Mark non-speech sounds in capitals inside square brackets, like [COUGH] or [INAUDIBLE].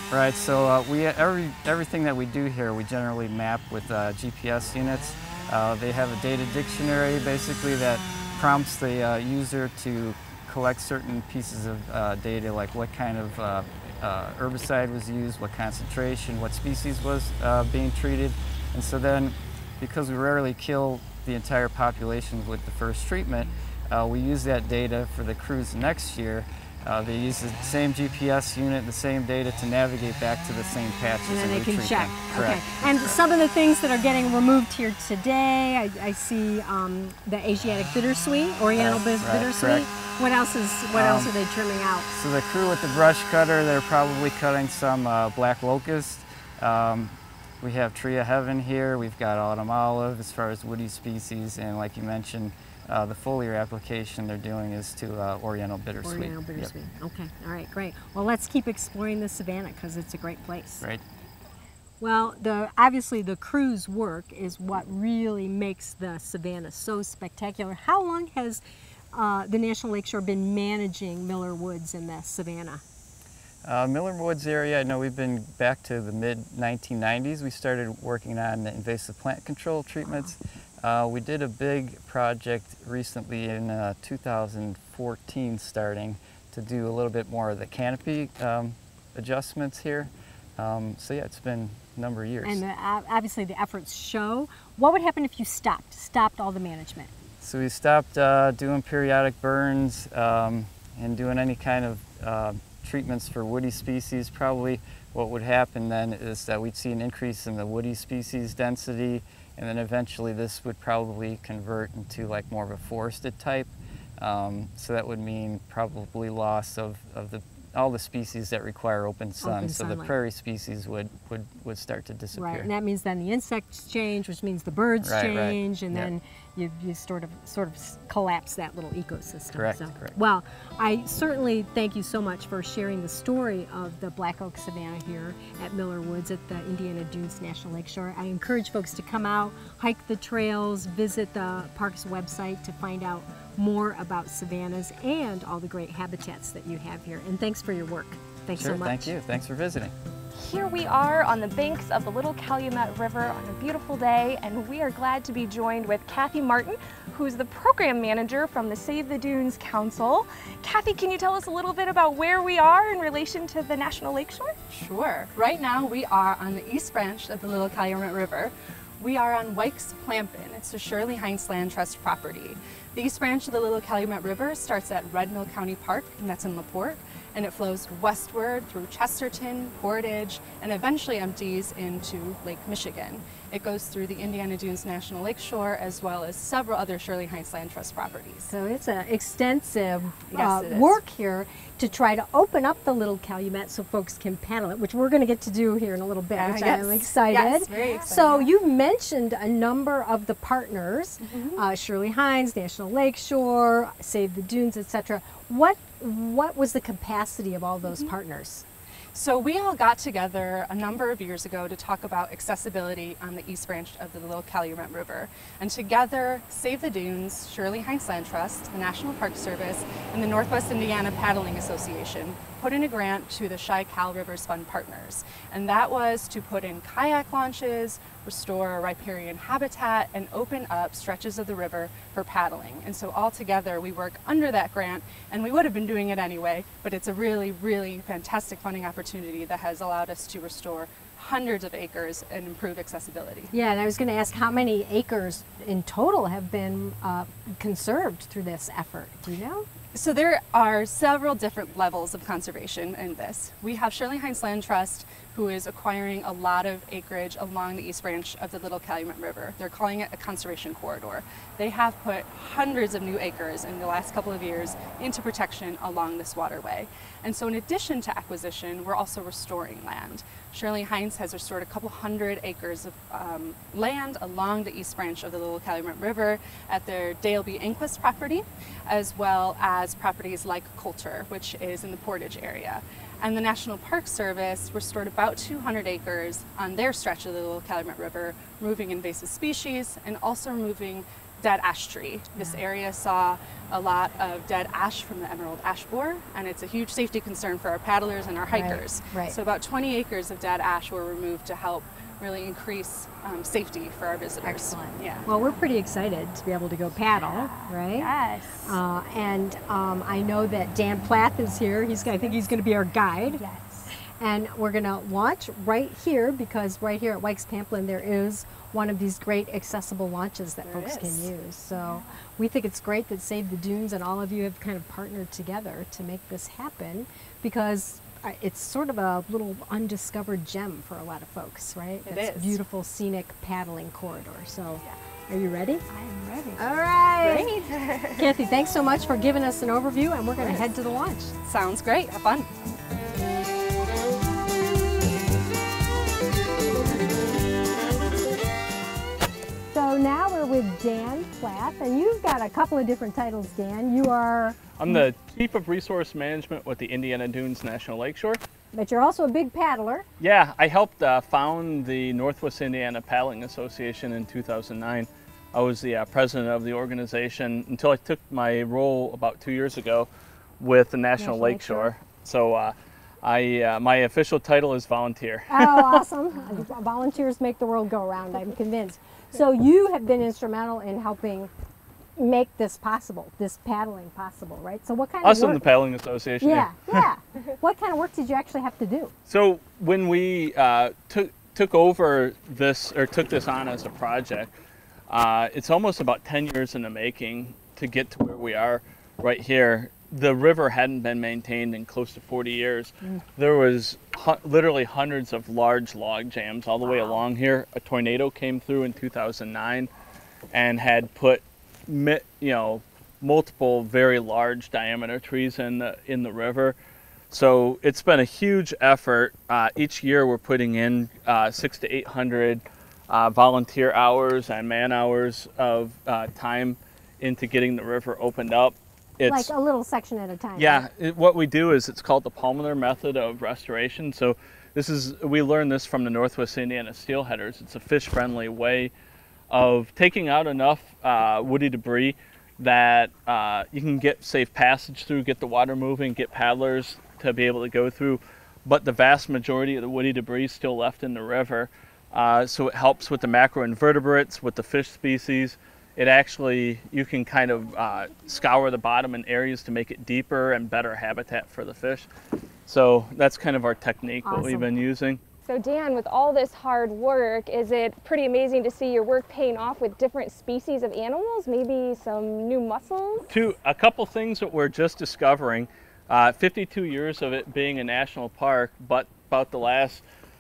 Right, so uh, we every everything that we do here, we generally map with uh, GPS units. Uh, they have a data dictionary, basically that prompts the uh, user to collect certain pieces of uh, data, like what kind of uh, herbicide was used, what concentration, what species was being treated, and so then, because we rarely kill the entire population with the first treatment, we use that data for the crews next year Uh, they use the same GPS unit, the same data to navigate back to the same patches And then they can check. Okay. Correct. And some of the things that are getting removed here today, I, I see um, the Asiatic bittersweet, Oriental Right, right, bittersweet. correct. What else is? What else Um, are they trimming out? So the crew with the brush cutter, they're probably cutting some uh, black locust. Um, we have tree of heaven here. We've got autumn olive as far as woody species, and like you mentioned, uh, the foliar application they're doing is to uh, oriental bittersweet. Oriental Yep. bittersweet. Okay. All right. Great. Well, let's keep exploring the savannah because it's a great place. Right. Well, the obviously the crew's work is what really makes the savannah so spectacular. How long has uh, the National Lakeshore been managing Miller Woods in the savannah? Uh, Miller Woods area, I know we've been back to the mid 1990s. We started working on the invasive plant control treatments. Uh, we did a big project recently in uh, 2014 starting to do a little bit more of the canopy um, adjustments here. Um, so yeah, it's been a number of years. And the, obviously the efforts show. What would happen if you stopped? Stopped all the management? So we stopped uh, doing periodic burns um, and doing any kind of uh, treatments for woody species. Probably what would happen then is that we'd see an increase in the woody species density, and then eventually this would probably convert into like more of a forested type. Um, so that would mean probably loss of, of the all the species that require open sun. Open so the prairie species would, would, would start to disappear. Right, and that means then the insects change, which means the birds Right, right. change, and Yep. then you, you sort of sort of collapse that little ecosystem. Correct, correct. Well, I certainly thank you so much for sharing the story of the Black Oak savanna here at Miller Woods at the Indiana Dunes National Lakeshore. I encourage folks to come out, hike the trails, visit the park's website to find out more about savannas and all the great habitats that you have here. And thanks for your work. Thanks Sure, so much. thank you. Thanks for visiting. Here we are on the banks of the Little Calumet River on a beautiful day, and we are glad to be joined with Kathy Martin, who's the program manager from the Save the Dunes Council. Kathy, can you tell us a little bit about where we are in relation to the National Lakeshore? Sure. Right now we are on the east branch of the Little Calumet River. We are on Wykes Plampin. It's the Shirley Heinz Land Trust property. The east branch of the Little Calumet River starts at Red Mill County Park, and that's in LaPorte, and it flows westward through Chesterton, Portage, and eventually empties into Lake Michigan. It goes through the Indiana Dunes National Lakeshore as well as several other Shirley Heinz Land Trust properties. So it's an extensive Yes, uh, work here to try to open up the little Calumet so folks can paddle it, which we're going to get to do here in a little bit, Uh, which yes. I'm excited. Yes, very excited. So you've mentioned a number of the partners, Mm-hmm. uh, Shirley Heinz, National Lakeshore, Save the Dunes, etc. What what was the capacity of all those partners? So we all got together a number of years ago to talk about accessibility on the east branch of the Little Calumet River. And together, Save the Dunes, Shirley Heinz Land Trust, the National Park Service, and the Northwest Indiana Paddling Association put in a grant to the Chi-Cal Rivers Fund partners. And that was to put in kayak launches, restore riparian habitat, and open up stretches of the river for paddling. And so all together we work under that grant, and we would have been doing it anyway, but it's a really, really fantastic funding opportunity that has allowed us to restore hundreds of acres and improve accessibility. Yeah, and I was going to ask how many acres in total have been uh, conserved through this effort. Do you know? So there are several different levels of conservation in this. We have Shirley Heinz Land Trust, who is acquiring a lot of acreage along the east branch of the Little Calumet River. They're calling it a conservation corridor. They have put hundreds of new acres in the last couple of years into protection along this waterway. And so in addition to acquisition, we're also restoring land. Shirley Heinz has restored a couple hundred acres of um, land along the east branch of the Little Calumet River at their Dale B. Engquist property, as well as properties like Coulter, which is in the Portage area. And the National Park Service restored about 200 acres on their stretch of the Little Calumet River, removing invasive species and also removing dead ash tree. This area saw a lot of dead ash from the emerald ash borer, and it's a huge safety concern for our paddlers and our hikers. right. So about 20 acres of dead ash were removed to help really increase um, safety for our visitors. Excellent. Yeah. Well, we're pretty excited to be able to go paddle, right? Yes. Uh, and um, I know that Dan Plath is here. He's, I think he's going to be our guide. yes. And we're going to launch right here because right here at Wykes Plampin there is one of these great accessible launches that There folks can use. So we think it's great that Save the Dunes and all of you have kind of partnered together to make this happen because it's sort of a little undiscovered gem for a lot of folks, right? It That's is. beautiful scenic paddling corridor. So are you ready? I'm ready. All right. [LAUGHS] Kathy, thanks so much for giving us an overview and we're going to head to the launch. Sounds great. Have fun. So now we're with Dan Plath, and you've got a couple of different titles, Dan. You are, I'm the Chief of Resource Management with the Indiana Dunes National Lakeshore. but you're also a big paddler. Yeah, I helped uh, found the Northwest Indiana Paddling Association in 2009. I was the uh, president of the organization until I took my role about two years ago with the National, National Lakeshore. Lakeshore. So uh, I, uh, my official title is volunteer. Oh, [LAUGHS] awesome. Volunteers make the world go round, I'm convinced. So you have been instrumental in helping make this possible, this paddling possible, right? So what kind Us of in the? Paddling Association. yeah, yeah. [LAUGHS] what kind of work did you actually have to do? So when we uh, took took over this or took this on as a project, uh, it's almost about 10 years in the making to get to where we are right here. The river hadn't been maintained in close to 40 years. There was hu- literally hundreds of large log jams all the way along here. A tornado came through in 2009 and had put you know multiple very large diameter trees in the in the river. So it's been a huge effort. Uh, each year we're putting in uh, six to eight hundred uh, volunteer hours and man hours of uh, time into getting the river opened up. It's like a little section at a time. yeah, right? it, what we do is it's called the Palmiter method of restoration. So this is we learned this from the Northwest Indiana steelheaders. It's a fish-friendly way of taking out enough uh, woody debris that uh, you can get safe passage through, get the water moving, get paddlers to be able to go through. But the vast majority of the woody debris is still left in the river. Uh, so it helps with the macroinvertebrates, with the fish species. It actually, you can kind of uh, scour the bottom in areas to make it deeper and better habitat for the fish. So that's kind of our technique, what we've been using. So Dan, with all this hard work, is it pretty amazing to see your work paying off with different species of animals? Maybe some new mussels? Two, a couple things that we're just discovering. Uh, 52 years of it being a national park, but about the last